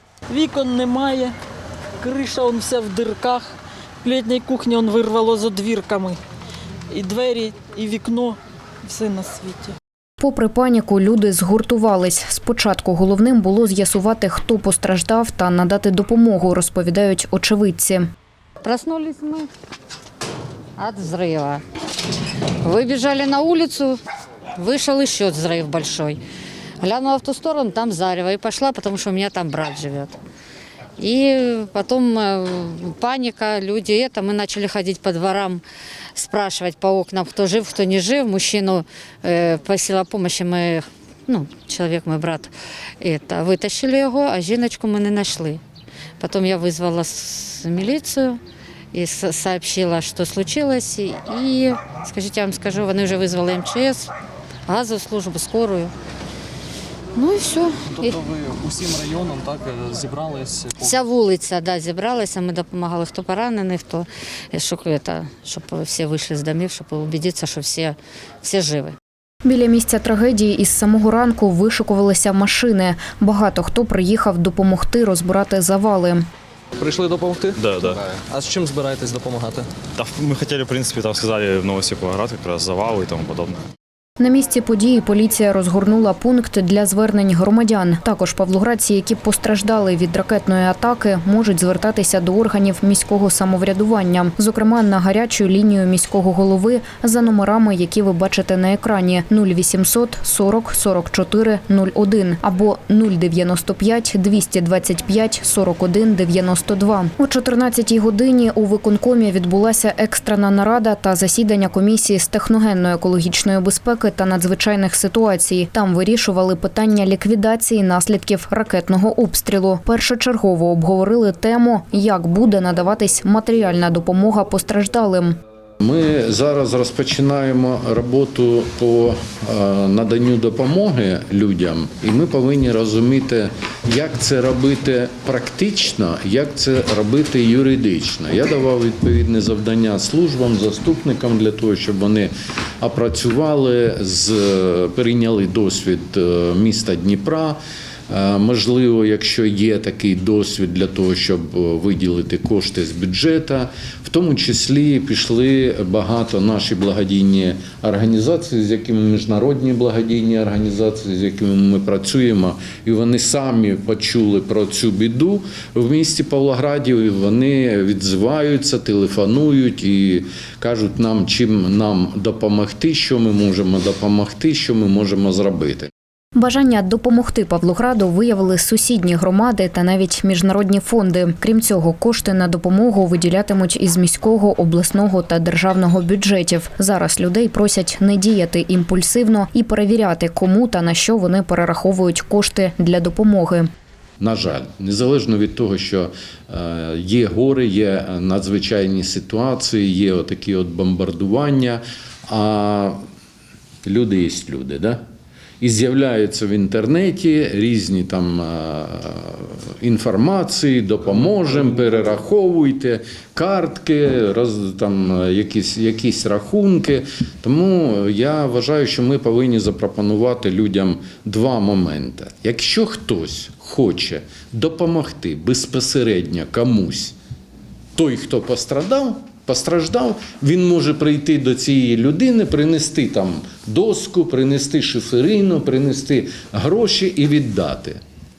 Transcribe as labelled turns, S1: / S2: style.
S1: Вікон немає, криша он вся в дирках, в літній кухні он вирвало з одвірками. І двері, і вікно, все на світі.
S2: Попри паніку, люди згуртувались. Спочатку головним було з'ясувати, хто постраждав та надати допомогу, розповідають очевидці.
S3: Проснулись мы от взрыва. Выбежали на улицу, вышел еще взрыв большой. Глянула в ту сторону, там зарево, и пошла, потому что у меня там брат живет. И потом э, паника, люди это. Мы начали ходить по дворам, спрашивать по окнам, кто жив, кто не жив. Мужчину э, просила помощи, мы, ну, человек, мой брат, это, вытащили его, а жіночку мы не нашли. Потом я вызвала милицию и с- сообщила, что случилось. И, и, скажите, я вам скажу, вони вже визвали МЧС, газову службу, скорую. Ну і все.
S4: Тобто ви усім районом так е, зібрались?
S3: вся вулиця да, зібралася, ми допомагали, хто поранений, хто щоб, это, щоб всі вийшли з домів, щоб убедитися, що всі, всі живі.
S2: Біля місця трагедії із самого ранку вишикувалися машини. Багато хто приїхав допомогти розбирати завали.
S4: Прийшли допомогти?
S5: Да, да.
S4: А з чим збираєтесь допомагати?
S5: Да, мы хотели, в принципе, там сказали в новості Павлоград, как раз завалы и тому подобное.
S2: На місці події поліція розгорнула пункт для звернень громадян. Також павлоградці, які постраждали від ракетної атаки, можуть звертатися до органів міського самоврядування, зокрема на гарячу лінію міського голови за номерами, які ви бачите на екрані 0800 40 44 01 або 095 225 41 92. О 14 годині у виконкомі відбулася екстрена нарада та засідання комісії з техногенно-екологічної безпеки та надзвичайних ситуацій. Там вирішували питання ліквідації наслідків ракетного обстрілу. Першочергово обговорили тему, як буде надаватись матеріальна допомога постраждалим.
S6: Ми зараз розпочинаємо роботу по е, наданню допомоги людям, і ми повинні розуміти, як це робити практично, як це робити юридично. Я давав відповідне завдання службам, заступникам для того, щоб вони опрацювали, з, перейняли досвід е, міста Дніпра. Можливо, якщо є такий досвід для того, щоб е, виділити кошти з бюджету, в тому числі пішли багато наші благодійні організації, з якими міжнародні благодійні організації, з якими ми працюємо, і вони самі почули про цю біду в місті Павлограді. і Вони відзиваються, телефонують і кажуть нам, чим нам допомогти, що ми можемо допомогти, що ми можемо зробити.
S2: Бажання допомогти Павлограду виявили сусідні громади та навіть міжнародні фонди. Крім цього, кошти на допомогу виділятимуть із міського, обласного та державного бюджетів. Зараз людей просять не діяти імпульсивно і перевіряти, кому та на що вони перераховують кошти для допомоги.
S6: На жаль, незалежно від того, що е, є гори, є надзвичайні ситуації, є отакі от бомбардування, а люди є люди, да? І з'являються в інтернеті різні там інформації, допоможемо, перераховуйте картки, роз, там, якісь, якісь рахунки. Тому я вважаю, що ми повинні запропонувати людям два моменти. Якщо хтось хоче допомогти безпосередньо комусь, той, хто пострадав, постраждав, він може прийти до цієї людини, принести там доску, принести шиферину, принести гроші і віддати.